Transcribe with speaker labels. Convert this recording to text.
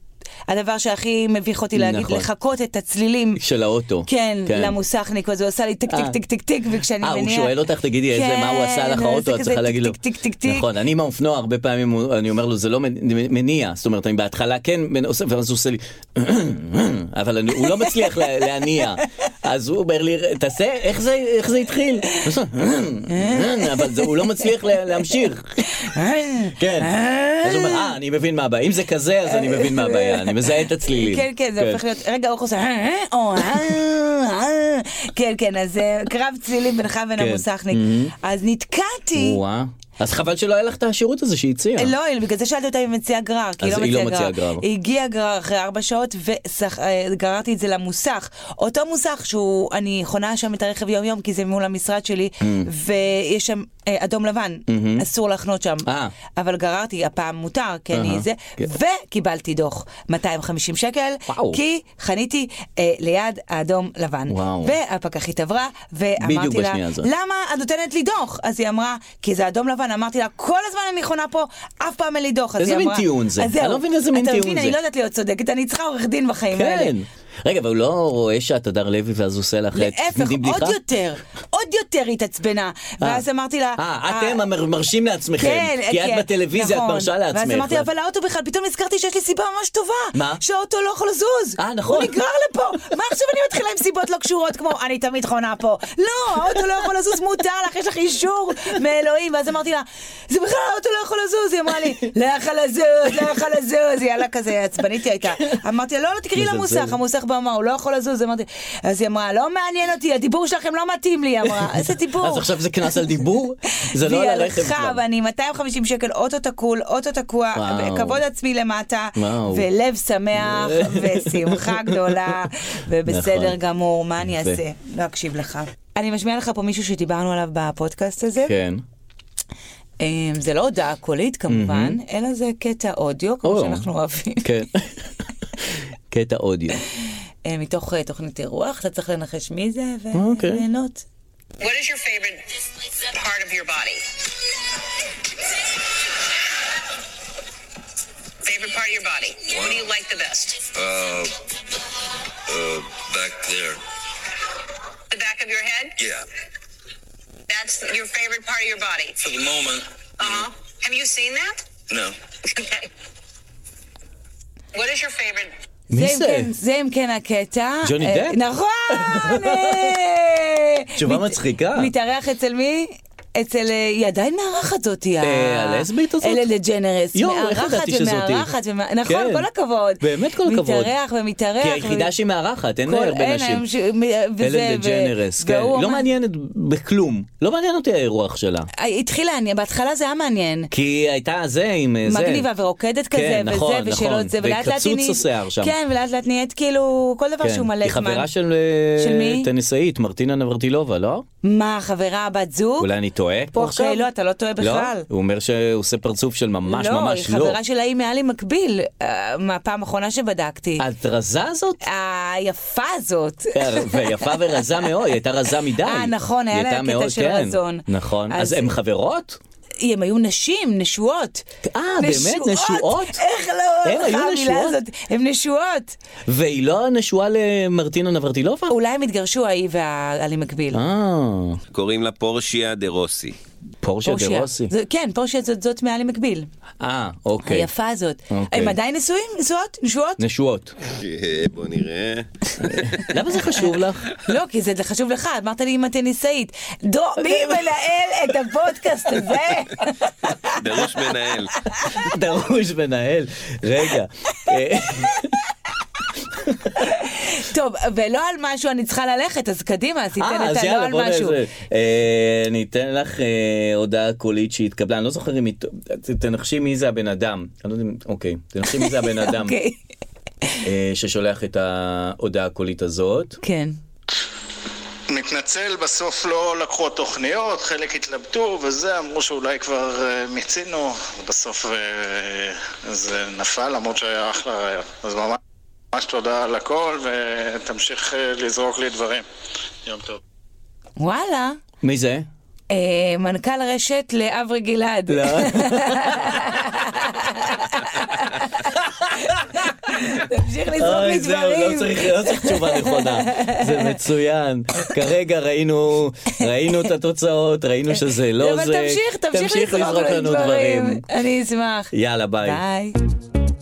Speaker 1: הדבר שהכי מביך אותי להגיד,
Speaker 2: נכון.
Speaker 1: לחכות את הצלילים.
Speaker 2: של האוטו.
Speaker 1: כן,
Speaker 2: כן.
Speaker 1: למוסכניק, אז הוא עשה לי טק טק
Speaker 2: אה.
Speaker 1: טק טק טק, וכשאני
Speaker 2: אה,
Speaker 1: מניעה...
Speaker 2: הוא שואל אותך, תגידי, איזה, מה הוא עשה לך
Speaker 1: כן, זה
Speaker 2: האוטו, את
Speaker 1: כזה
Speaker 2: צריכה
Speaker 1: טיק,
Speaker 2: להגיד לו.
Speaker 1: טיק, טיק, טיק, טיק.
Speaker 2: נכון, אני עם האופנוע, הרבה פעמים הוא- אני אומר לו, זה לא מנ- מניע, זאת אומרת, אני בהתחלה כן, מנ- עושה- ואז הוא עושה לי, אבל אני- הוא לא מצליח לה- להניע. אז הוא אומר לי, תעשה, איך זה, איך זה התחיל? אז הוא, אבל זה, הוא לא מצליח לה- להמשיך.
Speaker 1: אה.
Speaker 2: כן. אז הוא אומר, אה, אני מבין מה הבעיה. אם זה כזה, אז אני מבין מה הבעיה. אני מזהה את הצלילים.
Speaker 1: כן, כן, זה הופך להיות, רגע, אורך עושה, "אה, אה, או, אה, אה." כן, כן, אז אה, קרב צלילים בינך ובין
Speaker 2: כן.
Speaker 1: המוסכניק. אז נתקעתי,
Speaker 2: וואה. אז חבל שלא היה לך את השירות הזה שהציע.
Speaker 1: לא, בגלל זה שאלתי אותה אם היא מציעה גרר, כי
Speaker 2: אז
Speaker 1: היא לא מציעה גרר.
Speaker 2: גרר.
Speaker 1: היא הגיעה גרר אחרי ארבע שעות וגררתי את זה למוסך. אותו מוסך שהוא, אני חונה שם את הרכב יום יום כי זה מול המשרד שלי,
Speaker 2: Mm.
Speaker 1: ויש שם אה, אדום לבן, אסור לחנות שם.
Speaker 2: Mm-hmm. אה.
Speaker 1: אבל גררתי, הפעם מותר, כי אני
Speaker 2: אהה,
Speaker 1: זה,
Speaker 2: כן.
Speaker 1: וקיבלתי דוח 250 שקל,
Speaker 2: וואו.
Speaker 1: כי חניתי אה, ליד האדום לבן.
Speaker 2: וואו.
Speaker 1: והפקחית עברה, ואמרתי לה,
Speaker 2: בשנייה הזאת.
Speaker 1: למה את נותנת לי דוח? אז היא אמרה, כי זה אדום לבן. אמרתי לה, כל הזמן אני חונה פה, אף פעם אין לי דוח. אז
Speaker 2: איזה
Speaker 1: היא
Speaker 2: מין
Speaker 1: אמרה-
Speaker 2: טיעון זה?
Speaker 1: אז זהו.
Speaker 2: אני לא מבין איזה מין טיעון
Speaker 1: אתה מבין,
Speaker 2: זה.
Speaker 1: אני לא יודעת להיות צודקת, אני צריכה עורך דין בחיים האלה.
Speaker 2: כן. רגע, אבל הוא לא רואה שאת הדר לוי ואז הוא עושה לך
Speaker 1: להפך,
Speaker 2: אתם יודעים
Speaker 1: עוד
Speaker 2: בדיחה?
Speaker 1: יותר, עוד יותר היא התעצבנה. ואז אמרתי לה...
Speaker 2: אה, אתם המר- מרשים לעצמכם.
Speaker 1: כן,
Speaker 2: כי את
Speaker 1: כן,
Speaker 2: בטלוויזיה, את
Speaker 1: נכון.
Speaker 2: מרשה לעצמך.
Speaker 1: ואז אמרתי, אבל האוטו בכלל, פתאום נזכרתי שיש לי סיבה ממש טובה.
Speaker 2: מה?
Speaker 1: שהאוטו לא יכול לזוז.
Speaker 2: אה, נכון.
Speaker 1: הוא נגרר לפה. מה עכשיו אני מתחילה עם סיבות לא קשורות, כמו אני תמיד חונה פה. לא, האוטו לא יכול לזוז, מותר לך, יש לך אישור מאלוהים. ואז אמרתי לה, זה בכלל האוטו לא יכול לזוז. היא אמרה לי, לא יכול לזוז, לא יכול לזוז. היא עלה כזה עצבנית היא הייתה. אמרתי לה, לא, לא, תקראי
Speaker 2: מזלזלת.
Speaker 1: למוסך. המוסך בא, אמר, הוא לא יכול לזוז. אמרתי, אז היא אמרה, לא מעניין אותי, הדיבור שלכם לא מתאים לי, היא אמרה. איזה דיבור.
Speaker 2: אז עכשיו זה קנס על דיבור? זה לא
Speaker 1: והיא
Speaker 2: על הרכב
Speaker 1: הלכה,
Speaker 2: בכלל.
Speaker 1: ואני 250 שקל, אוטו תקול, אוטו תקוע,
Speaker 2: וואו.
Speaker 1: כבוד עצמי למטה,
Speaker 2: וואו.
Speaker 1: ולב שמח, ושמחה גדולה, ובסדר
Speaker 2: נכון.
Speaker 1: גמור, מה אני
Speaker 2: יפה.
Speaker 1: אעשה? לא אקשיב לך. אני משמיעה לך פה מישהו שדיברנו עליו בפודקאסט הזה.
Speaker 2: כן.
Speaker 1: אמ, זה לא הודעה קולית כמובן, אלא זה קטע אודיו, כמו
Speaker 2: או.
Speaker 1: שאנחנו אוהבים,
Speaker 2: כן. קטע אודיו.
Speaker 1: אה, מתוך אה, תוכנית אירוח, אתה צריך לנחש מי זה
Speaker 2: אוקיי.
Speaker 1: וליהנות.
Speaker 3: What is your favorite part of your body? Favorite part of your body? What do you like the best?
Speaker 4: Uh, uh, back there.
Speaker 3: The back of your head?
Speaker 4: Yeah.
Speaker 3: That's your favorite part of your body.
Speaker 4: For the moment,
Speaker 3: Uh huh. Have you seen that?
Speaker 4: no.
Speaker 3: Okay. What is your favorite?
Speaker 2: מי
Speaker 1: זה אם
Speaker 2: זה?
Speaker 1: כן- זה אם כן הקטע.
Speaker 2: ג'וני
Speaker 1: אה,
Speaker 2: דפ?
Speaker 1: נכון! אה,
Speaker 2: תשובה
Speaker 1: מת-
Speaker 2: מצחיקה.
Speaker 1: מתארח אצל מי? אצל, אה, היא עדיין מארחת זאתי.
Speaker 2: אה, הלסבית הזאת?
Speaker 1: אלה דג'נרס.
Speaker 2: יואו, איך ידעתי שזאתי?
Speaker 1: מארחת ומארחת, ומא- נכון,
Speaker 2: כן.
Speaker 1: כל הכבוד.
Speaker 2: באמת כל הכבוד.
Speaker 1: מתארח ומתארח.
Speaker 2: כי היחידה
Speaker 1: ו-
Speaker 2: שהיא מארחת, אין
Speaker 1: כל-
Speaker 2: הרבה
Speaker 1: אין,
Speaker 2: נשים.
Speaker 1: היום ש- מ- אה, וזה,
Speaker 2: אלן
Speaker 1: ו-
Speaker 2: דג'נרס, כן.
Speaker 1: והוא
Speaker 2: היא לא
Speaker 1: אמר-
Speaker 2: מעניינת בכלום. לא מעניין אותי האירוח שלה.
Speaker 1: היא אה, התחילה, אני- בהתחלה זה היה מעניין.
Speaker 2: כי היא הייתה זה עם אה, זה.
Speaker 1: מגניבה ורוקדת כזה,
Speaker 2: כן,
Speaker 1: וזה,
Speaker 2: נכון, נכון.
Speaker 1: ושאלות זה, ולאט לאט היא...
Speaker 2: וקצוץ השיער שם.
Speaker 1: כן, ולאט לאט נהיית כאילו, כל דבר
Speaker 2: כן.
Speaker 1: שהוא מלא
Speaker 2: היא
Speaker 1: זמן.
Speaker 2: חברה של אה,
Speaker 1: של מי?
Speaker 2: טניסאית, מרטינה נברטילובה, לא?
Speaker 1: מה, חברה, בת זוג?
Speaker 2: אולי אני טועה פה
Speaker 1: אוקיי,
Speaker 2: עכשיו?
Speaker 1: לא, אתה לא טועה בכלל.
Speaker 2: לא? הוא אומר שהוא עושה פרצוף של ממש
Speaker 1: לא,
Speaker 2: ממש
Speaker 1: היא
Speaker 2: לא.
Speaker 1: חברה שלה היא מעלי מקביל, אה, מהפעם האחרונה שבדקתי.
Speaker 2: הרזה הזאת?
Speaker 1: היפה הזאת.
Speaker 2: אה. כן, ויפה ורזה מאוד, היא הייתה רזה מדי.
Speaker 1: אה, נכון, היה
Speaker 2: היא
Speaker 1: לה
Speaker 2: הייתה
Speaker 1: קטע
Speaker 2: מאוד-
Speaker 1: של
Speaker 2: כן.
Speaker 1: רזון.
Speaker 2: נכון,
Speaker 1: אז-
Speaker 2: אז הן חברות?
Speaker 1: הם היו נשים, נשואות.
Speaker 2: אה, באמת? נשואות?
Speaker 1: איך לא,
Speaker 2: הם
Speaker 1: איך
Speaker 2: היו
Speaker 1: המילה
Speaker 2: נשואות?
Speaker 1: הזאת? הם נשואות.
Speaker 2: והיא לא נשואה למרטינה נברטילובה?
Speaker 1: אולי הם התגרשו, ההיא והעלי מקביל.
Speaker 2: אה,
Speaker 5: קוראים לה פורשיה דה רוסי.
Speaker 2: פורשה דה רוסי.
Speaker 1: זה- כן, פורשיה זאת- זאת מעלי מקביל.
Speaker 2: אה, אוקיי.
Speaker 1: היפה הזאת.
Speaker 2: אוקיי.
Speaker 1: הם עדיין נשואים? נשואות? נשואות?
Speaker 2: נשואות.
Speaker 5: אה, בוא נראה.
Speaker 2: למה זה חשוב לך?
Speaker 1: לא, כי זה חשוב לך, אמרת לי עם הטניסאית. דו, מי מנהל את הפודקאסט הזה?
Speaker 5: דרוש מנהל.
Speaker 2: דרוש מנהל. רגע. אה,
Speaker 1: טוב, ולא על משהו אני צריכה ללכת, אז קדימה, אז תיתן
Speaker 2: אה,
Speaker 1: את
Speaker 2: אז
Speaker 1: הלא
Speaker 2: יאללה,
Speaker 1: על
Speaker 2: בוא
Speaker 1: משהו.
Speaker 2: נעשה. אה, אני אתן לך אה, הודעה קולית שהתקבלה, אני לא זוכר אם היא... ת- תנחשי מי זה הבן אדם. אני לא יודע, אם- אוקיי. תנחשי מי זה הבן אדם
Speaker 1: אוקיי.
Speaker 2: אה, ששולח את ההודעה הקולית הזאת.
Speaker 1: כן.
Speaker 6: מתנצל, בסוף לא לקחו תוכניות, חלק התלבטו וזה, אמרו שאולי כבר אה, מיצינו, בסוף אה, זה נפל, למרות שהיה אחלה רעיון. אז ממש- ממש תודה על הכל, ותמשיך אה, לזרוק לי דברים. יום טוב.
Speaker 1: וואלה.
Speaker 2: מי זה?
Speaker 1: אה, מנכ"ל רשת לאברי גלעד.
Speaker 2: לא.
Speaker 1: תמשיך לזרוק לי
Speaker 2: אוי, זהו, לא
Speaker 1: דברים.
Speaker 2: צריך לא צריך תשובה נכונה. זה מצוין. כרגע ראינו ראינו את התוצאות, ראינו שזה לא זה.
Speaker 1: כן. אבל תמשיך, תמשיך לזרוק לי דברים. אני אשמח.
Speaker 2: יאללה, ביי.